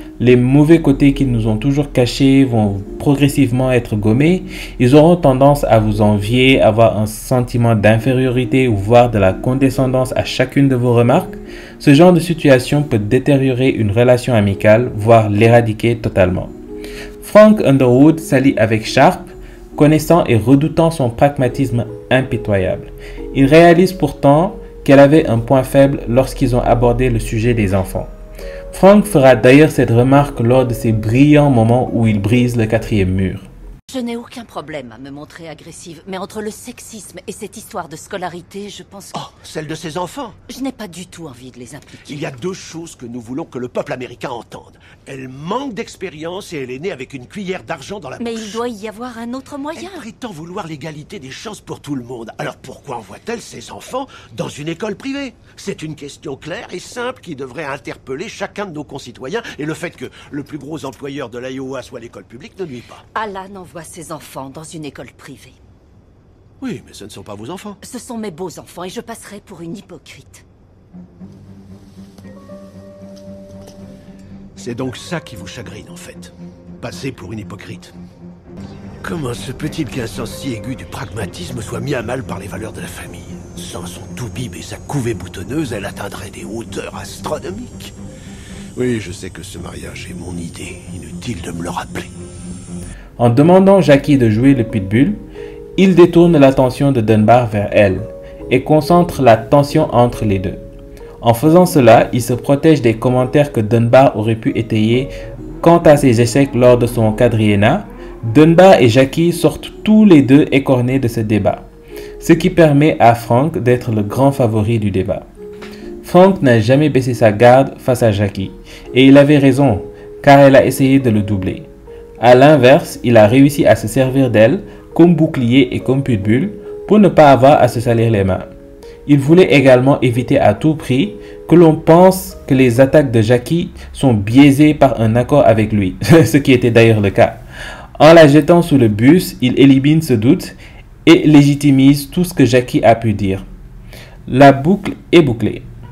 les mauvais côtés qu'ils nous ont toujours cachés vont progressivement être gommés. Ils auront tendance à vous envier, avoir un sentiment d'infériorité ou voir de la condescendance à chacune de vos remarques. Ce genre de situation peut détériorer une relation amicale, voire l'éradiquer totalement. Frank Underwood s'allie avec Sharp, connaissant et redoutant son pragmatisme impitoyable. Il réalise pourtant qu'elle avait un point faible lorsqu'ils ont abordé le sujet des enfants. Frank fera d'ailleurs cette remarque lors de ces brillants moments où il brise le quatrième mur. Je n'ai aucun problème à me montrer agressive, mais entre le sexisme et cette histoire de scolarité, je pense que... Oh, celle de ses enfants Je n'ai pas du tout envie de les impliquer. Il y a deux choses que nous voulons que le peuple américain entende. Elle manque d'expérience et elle est née avec une cuillère d'argent dans la bouche. Mais il doit y avoir un autre moyen. Elle prétend vouloir l'égalité des chances pour tout le monde. Alors pourquoi envoie-t-elle ses enfants dans une école privée? C'est une question claire et simple qui devrait interpeller chacun de nos concitoyens et le fait que le plus gros employeur de l'Iowa soit l'école publique ne nuit pas. Alan envoie ses enfants dans une école privée. Oui, mais ce ne sont pas vos enfants. Ce sont mes beaux enfants et je passerai pour une hypocrite. C'est donc ça qui vous chagrine, en fait. Passer pour une hypocrite. Comment se peut-il qu'un sens si aigu du pragmatisme soit mis à mal par les valeurs de la famille? Sans son toubib et sa couvée boutonneuse, elle atteindrait des hauteurs astronomiques. Oui, je sais que ce mariage est mon idée. Inutile de me le rappeler. En demandant Jackie de jouer le pitbull, il détourne l'attention de Dunbar vers elle et concentre la tension entre les deux. En faisant cela, il se protège des commentaires que Dunbar aurait pu étayer quant à ses échecs lors de son quadriennat. Dunbar et Jackie sortent tous les deux écornés de ce débat, ce qui permet à Frank d'être le grand favori du débat. Frank n'a jamais baissé sa garde face à Jackie, et il avait raison, car elle a essayé de le doubler. A l'inverse, il a réussi à se servir d'elle comme bouclier et comme pitbull pour ne pas avoir à se salir les mains. Il voulait également éviter à tout prix que l'on pense que les attaques de Jackie sont biaisées par un accord avec lui, ce qui était d'ailleurs le cas. En la jetant sous le bus, il élimine ce doute et légitimise tout ce que Jackie a pu dire. La boucle est bouclée.